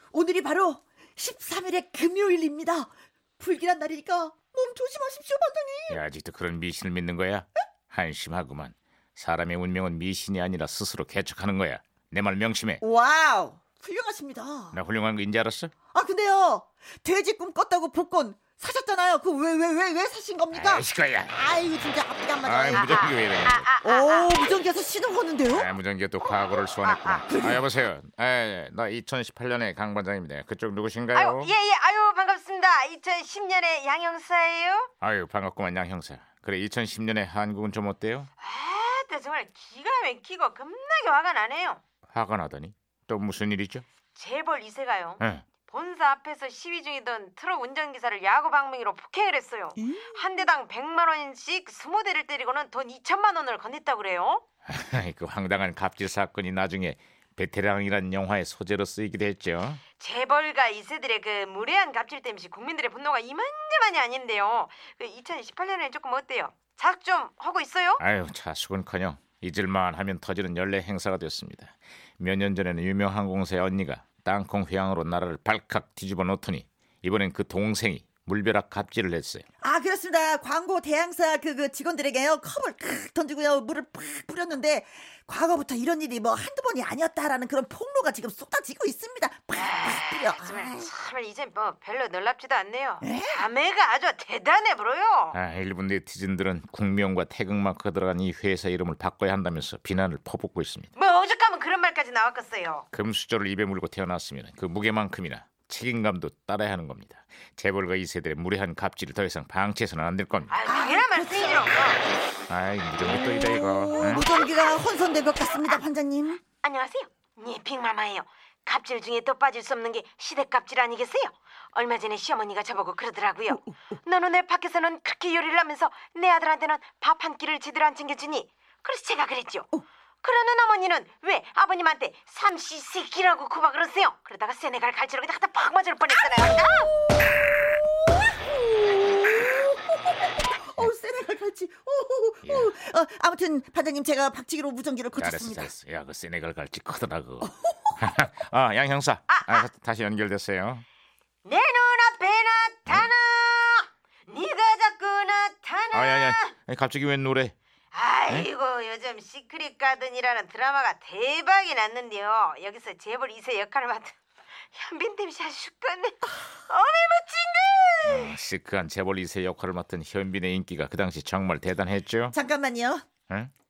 오늘이 바로 13일의 금요일입니다. 불길한 날이니까 몸 조심하십시오, 반장님. 야, 아직도 그런 미신을 믿는 거야? 한심하구만. 사람의 운명은 미신이 아니라 스스로 개척하는 거야. 내 말 명심해. 와우, 훌륭하십니다. 나 훌륭한 거인지 알았어? 아, 근데요, 돼지 꿈 꿨다고 복권 사셨잖아요. 그 왜, 왜, 왜, 왜 사신 겁니까? 아이씨 거야. 아이고, 진짜 앞뒤가 안 아이 맞아요. 아, 무전기 왜 이래? 오, 무전기에서 신호 오는데요? 아 무전기 또 과거를 소환했구나. 아 여보세요. 에, 나 2018년의 강 반장입니다. 그쪽 누구신가요? 아유, 예, 예, 아유, 반갑습니다. 2010년에 양형사예요. 아유 반갑구만 양 형사. 그래 2010년에 한국은 좀 어때요? 아, 나 정말 기가 막히고 겁나게 화가 나네요. 화가 나더니 또 무슨 일이죠? 재벌 이세가요 응. 본사 앞에서 시위 중이던 트럭 운전기사를 야구 방망이로 폭행을 했어요. 음? 한 대당 100만 원씩 20대를 때리고는 돈 2천만 원을 건넸다 그래요. 그 황당한 갑질 사건이 나중에 베테랑이란 영화의 소재로 쓰이기도 했죠. 재벌가 이세들의그 무례한 갑질 땜시 국민들의 분노가 이만저만이 아닌데요. 그 2018년에는 조금 어때요? 자극 좀 하고 있어요? 아유 자수군커녕 잊을만 하면 터지는 연례 행사가 됐습니다. 몇 년 전에는 유명 항공사의 언니가 땅콩 회항으로 나라를 발칵 뒤집어 놓더니 이번엔 그 동생이 물벼락 갑질을 했어요. 아, 그렇습니다. 광고 대행사 그, 그 직원들에게요, 컵을 칵 던지고요, 물을 팍 뿌렸는데, 과거부터 이런 일이 뭐 한두 번이 아니었다라는 그런 폭로가 지금 쏟아지고 있습니다. 팍, 팍 뿌려. 정말 아이. 참 이제 뭐 별로 놀랍지도 네. 않네요. 자매가 아주 대단해 보여요. 아, 일본 네티즌들은 국명과 태극마크가 들어간 이 회사 이름을 바꿔야 한다면서 비난을 퍼붓고 있습니다. 뭐 오죽하면 그런 말까지 나왔겠어요. 금수저를 입에 물고 태어났으면 그 무게만큼이나 책임감도 따라야 하는 겁니다. 재벌가 이 세대의 무례한 갑질을 더 이상 방치해서는 안 될 겁니다. 아, 당연한 말씀이죠. 어. 아이 무정이 또 이래 아, 이거. 응? 무전기가 혼선된 것 같습니다, 반장님. 안녕하세요. 네, 빅마마예요. 갑질 중에 또 빠질 수 없는 게 시댁 갑질 아니겠어요? 얼마 전에 시어머니가 저보고 그러더라고요. 너는 왜 밖에서는 그렇게 요리를 하면서 내 아들한테는 밥 한 끼를 제대로 안 챙겨주니? 그래서 제가 그랬죠. 그러는 어머니는 왜 아버님한테 삼시 세끼라고 구박 그러세요? 그러다가 세네갈 갈치로 그냥 갖다 팍 맞을 뻔했잖아요. 아! 어우, 세네갈 갈치. 오, 오, 오. 어, 아무튼 반장님 제가 박치기로 예. 무전기를 잘했어 고쳤습니다. 잘했어 야그 세네갈 갈치 크더라 그거 아양 형사 아, 다시 연결됐어요 내 눈앞에 나타나 네가 자꾸 나타나 아야야 갑자기 웬 노래 아이고 요즘 시크릿 가든이라는 드라마가 대박이 났는데요 여기서 재벌 2세 역할을 맡은 현빈댐 샤죽겠네 어메 멋진데 어, 시크한 재벌 2세 역할을 맡은 현빈의 인기가 그 당시 정말 대단했죠 잠깐만요. 응?